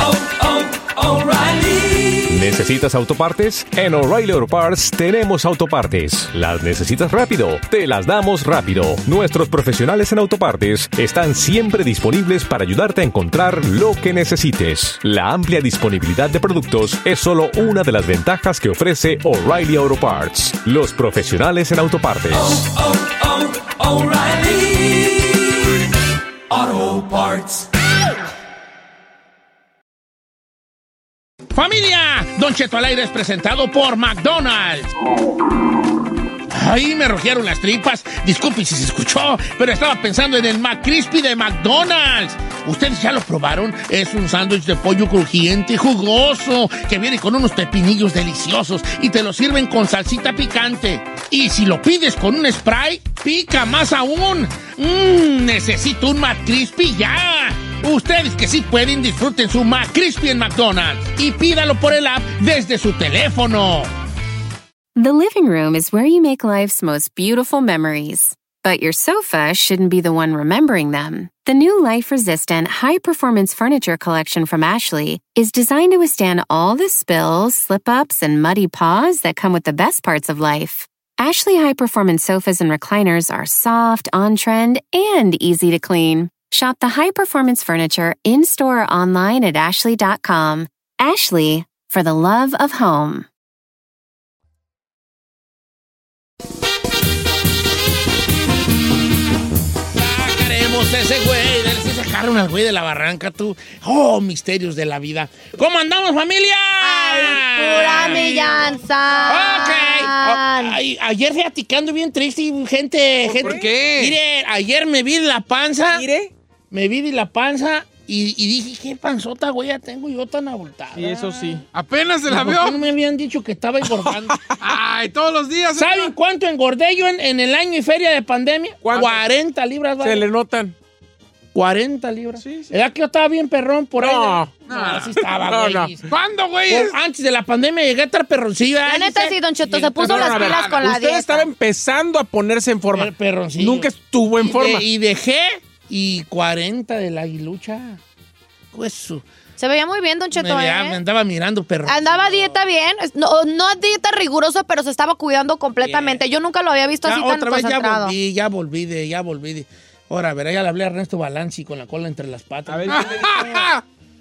¿Necesitas autopartes? En O'Reilly Auto Parts tenemos autopartes. ¿Las necesitas rápido? Te las damos rápido. Nuestros profesionales en autopartes están siempre disponibles para ayudarte a encontrar lo que necesites. La amplia disponibilidad de productos es solo una de las ventajas que ofrece O'Reilly Auto Parts. Los profesionales en autopartes. ¡Familia! Don Cheto al aire es presentado por McDonald's. Ay, me rugieron las tripas. Disculpen si se escuchó, pero estaba pensando en el McCrispy de McDonald's. ¿Ustedes ya lo probaron? Es un sándwich de pollo crujiente, jugoso, que viene con unos pepinillos deliciosos y te lo sirven con salsita picante. Y si lo pides con un spray, pica más aún. Mmm, necesito un McCrispy ya. Ustedes que sí pueden, disfruten su McCrispy en McDonald's y pídalo por el app desde su teléfono. The living room is where you make life's most beautiful memories. But your sofa shouldn't be the one remembering them. The new life resistant, high performance furniture collection from Ashley is designed to withstand all the spills, slip ups, and muddy paws that come with the best parts of life. Ashley high performance sofas and recliners are soft, on trend, and easy to clean. Shop the high performance furniture in store or online at ashley.com. Ashley, for the love of home. Sacaremos ese güey. Del, sí sacaron al güey de la barranca, tú. Oh, misterios de la vida. ¿Cómo andamos, familia? Pura millanza. Ok. Oh, ay, ayer fíjate que ando bien triste, y gente. gente ¿Por qué? Mire, ayer me vi la panza. Mire. Me vi de la panza y, y dije, qué panzota, güey, ya tengo yo tan abultada. Y eso sí. Apenas se la ¿Por qué no veo. me habían dicho que estaba engordando? Ay, todos los días. ¿Saben cuánto engordé yo en, en el año y feria de pandemia? ¿Cuánto? 40 libras, Se vale. le notan. 40 libras. Sí, sí. Era que yo estaba bien perrón por ahí. No, no, así estaba, no, güey. no. ¿Cuándo, güey? Por- Antes de la pandemia llegué a estar perroncillo. La ay, neta dice, sí, Don Cheto, y- se puso No, no, no, las a ver, pilas con la Usted dieta. estaba empezando a ponerse en forma. Per- perroncillo. Nunca estuvo en y forma. de- y dejé y 40 de la aguilucha. Pues su- Se veía muy bien, Don me, Cheto, vea- ¿eh? me andaba mirando perro. Andaba a dieta bien, es- no, no a dieta rigurosa, pero se estaba cuidando completamente. Yo nunca lo había visto Ya, así tan otra vez ya concentrado. volví, ya volví de, ya volví de. Ahora, verá, ya le hablé a Ernesto Balanci con la cola entre las patas. A ver,